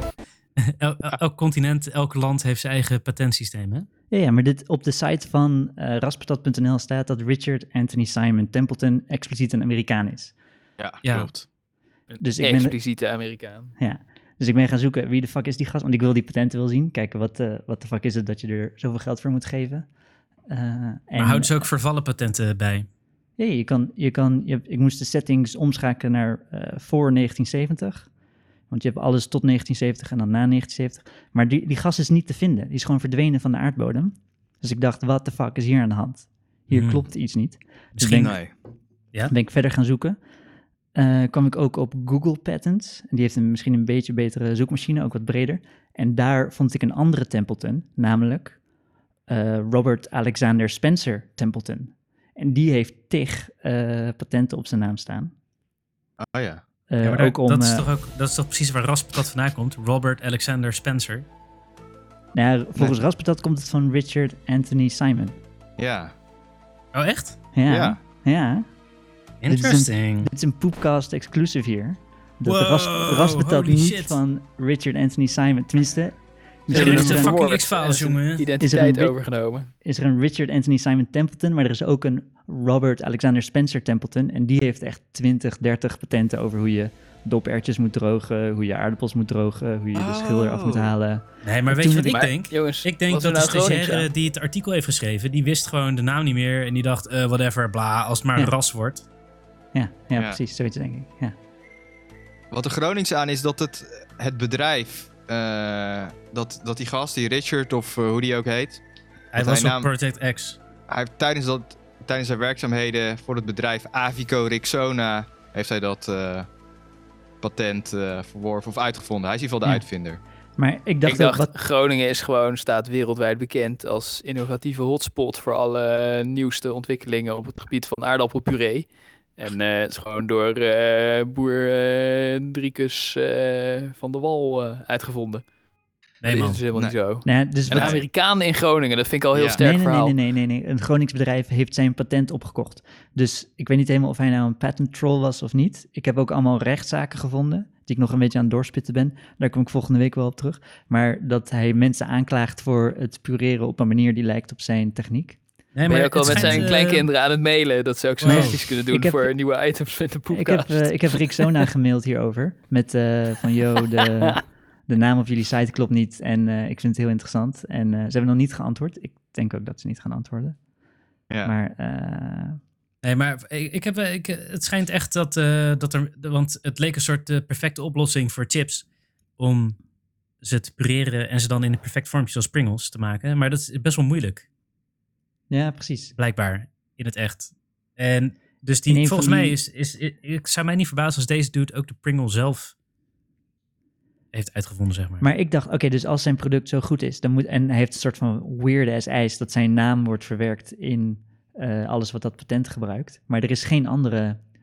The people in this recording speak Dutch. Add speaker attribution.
Speaker 1: El- el- elk continent, elk land heeft zijn eigen patentsysteem, hè?
Speaker 2: Ja, ja, maar dit, op de site van eh raspatat.nl staat dat Richard Anthony Simon Templeton expliciet een Amerikaan is.
Speaker 3: Ja,
Speaker 1: Ja.
Speaker 3: klopt.
Speaker 2: Dus ik, ben,
Speaker 4: Expliciete Amerikaan.
Speaker 2: ja, dus ik ben gaan zoeken wie de fuck is die gast, want ik wil die patenten wel zien. Kijken wat, eh wat de fuck is het dat je er zoveel geld voor moet geven. Eh, en,
Speaker 1: Maar houdt ze ook vervallen patenten bij?
Speaker 2: Ja, je kan, je kan, je hebt- ik moest de settings omschakelen naar eh, voor 1970. Want je hebt alles tot 1970 en dan na 1970. Maar die, die gas is niet te vinden. Die is gewoon verdwenen van de aardbodem. Dus ik dacht, wat de fuck is hier aan de hand? Hier
Speaker 1: Hmm.
Speaker 2: klopt iets niet.
Speaker 1: Misschien
Speaker 2: denk-
Speaker 3: Nee.
Speaker 2: ben ik verder gaan zoeken. Eh, kwam ik ook op Google Patents. En die heeft een, misschien een beetje betere zoekmachine, ook wat breder. En daar vond ik een andere Templeton, namelijk eh, Robert Alexander Spencer Templeton. En die heeft tig eh, patenten op zijn naam staan.
Speaker 3: Oh ja.
Speaker 2: Eh,
Speaker 1: Ja, maar daar-
Speaker 2: ook om,
Speaker 1: dat, is
Speaker 2: eh,
Speaker 1: toch ook, dat is toch precies waar Raspatat vandaan komt? Robert Alexander Spencer.
Speaker 2: nou ja, volgens Raspatat komt het van Richard Anthony Simon.
Speaker 3: Ja.
Speaker 1: Oh, echt?
Speaker 2: Ja, ja.
Speaker 3: Ja.
Speaker 2: is een-
Speaker 1: Interesting.
Speaker 2: Dit is een Poepcast exclusive hier. Dat
Speaker 1: Wow,
Speaker 2: ras, Raspatat
Speaker 1: holy
Speaker 2: niet
Speaker 1: shit.
Speaker 2: van Richard Anthony Simon. Tenminste,
Speaker 1: Ja,
Speaker 2: misschien
Speaker 1: dit is de
Speaker 2: een-
Speaker 1: fucking
Speaker 4: Woord.
Speaker 1: X-Files,
Speaker 4: En zijn
Speaker 1: jongen.
Speaker 2: Is
Speaker 4: Identiteit
Speaker 2: er een-
Speaker 4: overgenomen.
Speaker 2: is er een Richard Anthony Simon Templeton, maar er is ook een Robert Alexander Spencer Templeton. En die heeft echt 20, 30 patenten over hoe je dopertjes moet drogen, hoe je aardappels moet drogen, hoe je de schil eraf moet
Speaker 3: Oh.
Speaker 2: halen.
Speaker 1: Nee, maar weet
Speaker 2: Toen
Speaker 1: je wat
Speaker 2: het-
Speaker 1: ik
Speaker 4: Maar,
Speaker 1: denk?
Speaker 4: jongens,
Speaker 1: Ik denk
Speaker 4: wat
Speaker 1: dat
Speaker 4: we
Speaker 1: de
Speaker 4: nou Gronings
Speaker 1: stagiaire
Speaker 4: aan-
Speaker 1: die het artikel heeft geschreven, die wist gewoon de naam niet meer. En die dacht, eh, whatever, bla, als het maar een
Speaker 2: Ja.
Speaker 4: Hm.
Speaker 1: ras wordt.
Speaker 2: Ja,
Speaker 3: Ja.
Speaker 2: ja, precies, zoiets denk ik. Ja.
Speaker 3: Wat er Gronings aan is dat het, het bedrijf, eh, dat, dat die gast, die Richard of eh, hoe die ook heet,
Speaker 1: Hij
Speaker 3: hij
Speaker 1: was op
Speaker 3: naam-
Speaker 1: Project X.
Speaker 3: hij heeft tijdens, dat, tijdens zijn werkzaamheden voor het bedrijf Avico Rixona, heeft hij dat eh, patent eh, verworven of uitgevonden. Hij is in ieder geval de
Speaker 2: Ja.
Speaker 3: uitvinder.
Speaker 2: Maar ik dacht,
Speaker 4: Ik dacht,
Speaker 2: ook, wat,
Speaker 4: Groningen is gewoon, staat wereldwijd bekend als innovatieve hotspot voor alle eh, nieuwste ontwikkelingen op het gebied van aardappelpuree. En eh, het is gewoon door eh, boer eh Driekus eh, van de Wal eh, uitgevonden.
Speaker 1: Nee,
Speaker 4: dat
Speaker 1: man.
Speaker 4: is helemaal niet zo.
Speaker 2: nou, ja, dus
Speaker 4: En
Speaker 2: wat-
Speaker 4: Amerikanen in Groningen, dat vind ik al heel
Speaker 3: Ja.
Speaker 4: sterk
Speaker 2: nee, nee,
Speaker 4: verhaal.
Speaker 2: nee, nee, nee, nee. Een Gronings bedrijf heeft zijn patent opgekocht. Dus ik weet niet helemaal of hij nou een patent troll was of niet. Ik heb ook allemaal rechtszaken gevonden, die ik nog een beetje aan het doorspitten ben. Daar kom ik volgende week wel op terug. Maar dat hij mensen aanklaagt voor het pureren op een manier die lijkt op zijn techniek.
Speaker 1: Nee,
Speaker 4: Ben je
Speaker 1: het
Speaker 4: ook al met
Speaker 1: schijnt,
Speaker 4: zijn
Speaker 1: eh,
Speaker 4: kleinkinderen aan het mailen dat ze ook
Speaker 1: Wow.
Speaker 4: suggesties kunnen doen
Speaker 2: Ik heb-
Speaker 4: voor nieuwe items met de
Speaker 2: Ik heb,
Speaker 4: podcast.
Speaker 2: eh, ik heb Rick Sona gemaild hierover. Met eh, van, yo, de, de naam op jullie site klopt niet. En eh, ik vind het heel interessant. En eh, ze hebben nog niet geantwoord. Ik denk ook dat ze niet gaan antwoorden.
Speaker 3: Ja.
Speaker 2: Maar eh,
Speaker 1: Nee, maar ik, ik heb, eh, ik, eh, het schijnt echt dat, eh, dat er. Want het leek een soort eh, perfecte oplossing voor chips. om ze te pureren en ze dan in een perfect vormpje zoals Pringles te maken. Maar dat is best wel moeilijk,
Speaker 2: ja, precies.
Speaker 1: blijkbaar, in het echt. En dus
Speaker 2: In
Speaker 1: die,
Speaker 2: een
Speaker 1: volgens
Speaker 2: van
Speaker 1: mij
Speaker 2: die-
Speaker 1: is, is, Ik zou mij niet verbazen als deze dude ook de Pringle zelf heeft uitgevonden, zeg maar.
Speaker 2: Maar ik dacht, oké, dus als zijn product zo goed is, dan moet, en hij heeft een soort van weird-ass eis dat zijn naam wordt verwerkt in eh, alles wat dat patent gebruikt. Maar er is geen andere